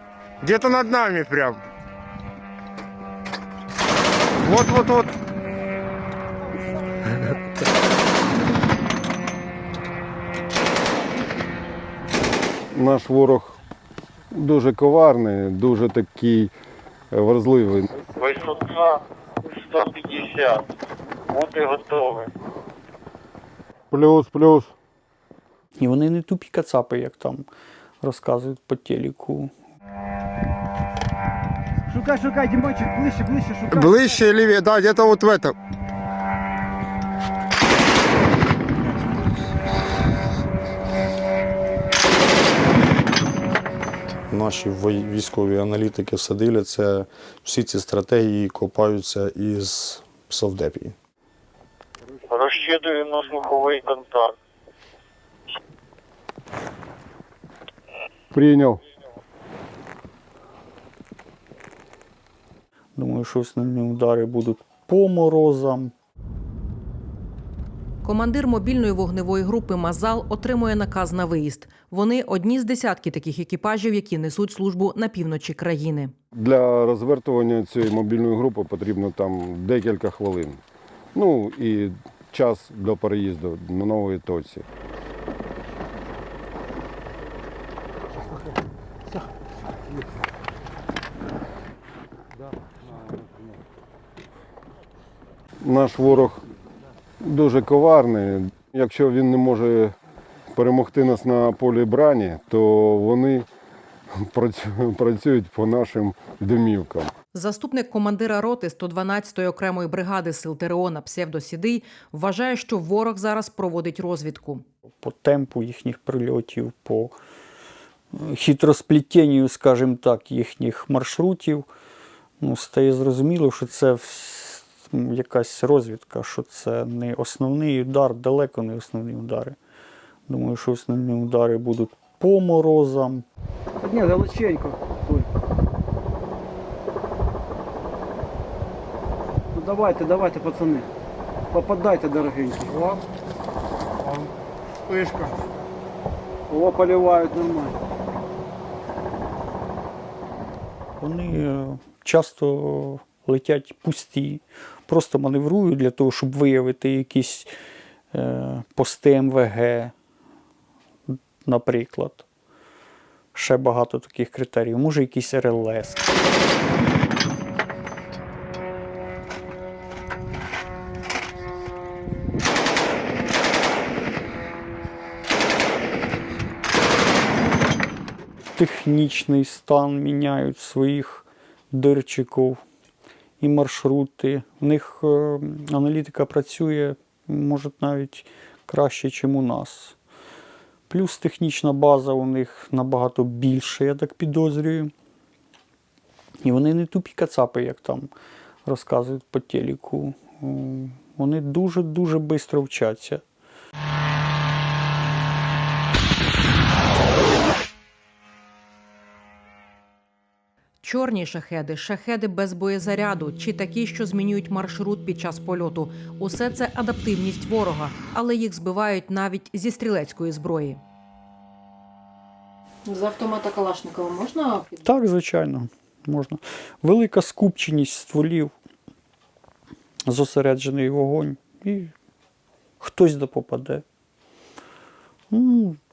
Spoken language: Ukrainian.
где-то над нами прям. Вот-вот-вот. Наш ворог дуже коварний, дуже такий е, вразливий. Висота 150. Бути готовий. Плюс, плюс. І вони не тупі кацапи, як там розказують по телеку. Шукай, шукай, Дімончик, ближче, ближче, шукай. Ближе, левее, да, где-то вот в этом. Наші військові аналітики все дивляться, всі ці стратегії копаються із совдепії. Розчитую на слуховий контакт. Прийняв. Думаю, що основні удари будуть по морозам. Командир мобільної вогневої групи Мазал отримує наказ на виїзд. Вони одні з десятки таких екіпажів, які несуть службу на півночі країни. Для розвертування цієї мобільної групи потрібно там декілька хвилин. Ну і час до переїзду на нової точці. Наш ворог дуже коварний. Якщо він не може перемогти нас на полі брані, то вони працюють по нашим домівкам. Заступник командира роти 112-ї окремої бригади сил ТРО на псевдосідий вважає, що ворог зараз проводить розвідку. по темпу їхніх прильотів, по хитросплетінню, скажімо так, їхніх маршрутів. Ну, стає зрозуміло, що це якась розвідка, що це не основний удар, далеко не основні удари. Думаю, що основні удари будуть по морозам, Ні, далеченько. Ну давайте, давайте, пацани. Попадайте, дорогенькі. О, Вышка. О поливають нормально. Вони е, часто летять пусті, просто маневрують для того, щоб виявити якісь е, пости МВГ, наприклад. Ще багато таких критеріїв. Може, якийсь РЛС. Технічний стан міняють своїх дирчиків і маршрути. У них е, аналітика працює, може, навіть краще, ніж у нас. Плюс технічна база у них набагато більша, я так підозрюю. І вони не тупі кацапи, як там розказують по телеку. Вони дуже-дуже швидко вчаться. Чорні шахеди, шахеди без боєзаряду чи такі, що змінюють маршрут під час польоту. Усе це адаптивність ворога, але їх збивають навіть зі стрілецької зброї. З автомата Калашникова можна. Так, звичайно, можна. Велика скупченість стволів, зосереджений вогонь, і хтось да попаде. Ну,